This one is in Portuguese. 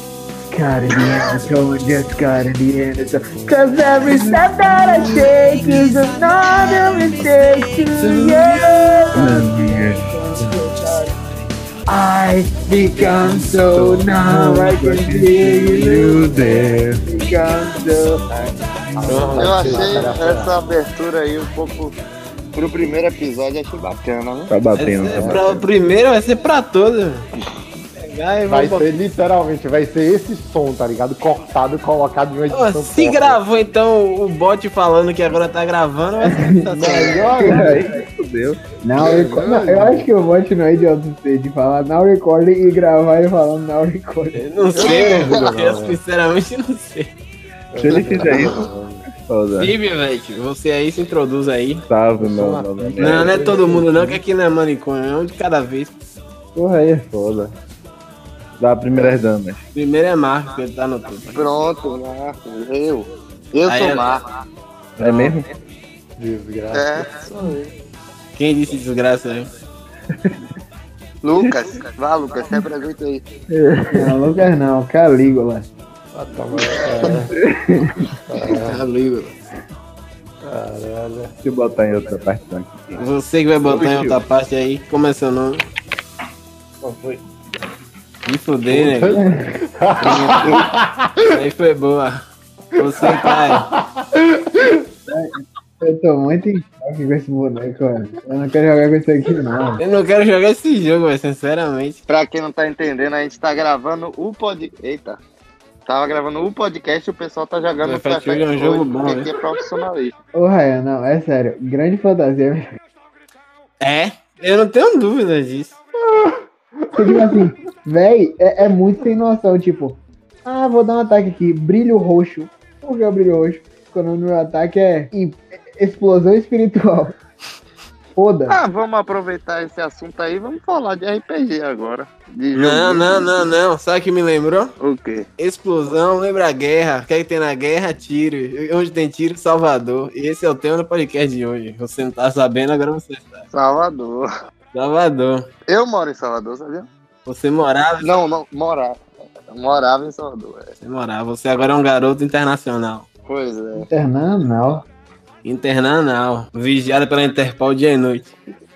God in the end, so just God in the end. It's a... Cause every step that I take is another mistake to you. I become so numb, I can hear you there. Become so. Eu achei essa abertura aí um pouco. Pro primeiro episódio achei bacana, né? Tá batendo. É pra, primeiro vai ser pra todos. velho. Pegar e Vai vamos ser literalmente, vai ser esse som, tá ligado? Cortado e colocado em uma botar. Ó, edição. se própria. gravou então o bot falando que agora tá gravando, vai ser sensacional. Melhor, né? Aí, fudeu. Não, eu, não, eu acho que o bot não é idiota o suficiente de falar now recording e gravar ele falando now recording. Eu Não sei, meu eu sinceramente não sei. Se ele fizer isso, foda. Vive, velho, você aí se introduz aí. Salve, meu nome é Não, não é todo mundo não, que aqui não é manicômio, é um de cada vez. Porra é aí. foda. Da primeira dama. Primeiro é Marco, que ele tá no topo. Pronto, Marco, eu. Eu Aí sou é- Marco. É mesmo? Desgraça. É, sou eu. Quem disse desgraça né? aí? Lucas, vá, Lucas, se apresenta aí. Não, Lucas não, Calígula. É. Caralho. Deixa eu botar em outra parte. né? Não. Você que vai botar em outra parte aí, como é seu nome? Me fuder, né? Aí foi boa. Você cai. Eu tô muito em choque com esse boneco, mano. Eu não quero jogar com isso aqui, não. Eu não quero jogar esse jogo, velho, sinceramente. Pra quem não tá entendendo, a gente tá gravando o podcast. Eita! Tava gravando o podcast e o pessoal tá jogando Perfect League é um jogo bom, porque né? aqui é profissionalismo. Ô, Rayan, não, é sério. Grande fantasia. É? Eu não tenho dúvida disso. Tipo assim, véi, é, é muito sem noção. Tipo, ah, vou dar um ataque aqui. Brilho roxo. Por que é o brilho roxo? Porque o nome do meu ataque é i- Explosão Espiritual. Foda. Ah, vamos aproveitar esse assunto aí, vamos falar de RPG agora. De jogo. Não, não, não, não. Sabe o que me lembrou? O quê? Explosão, lembra a guerra. O que, é que tem na guerra? Tiro. E Onde tem tiro, Salvador. E esse é o tema do podcast de hoje. Você não tá sabendo, agora você sabe. Salvador. Salvador. Eu moro em Salvador, sabia? Você morava, Não, não, morava. Morava em Salvador. é. você morava. Você agora é um garoto internacional. Pois é. Internacional. Internacional. Vigiado pela Interpol dia e noite.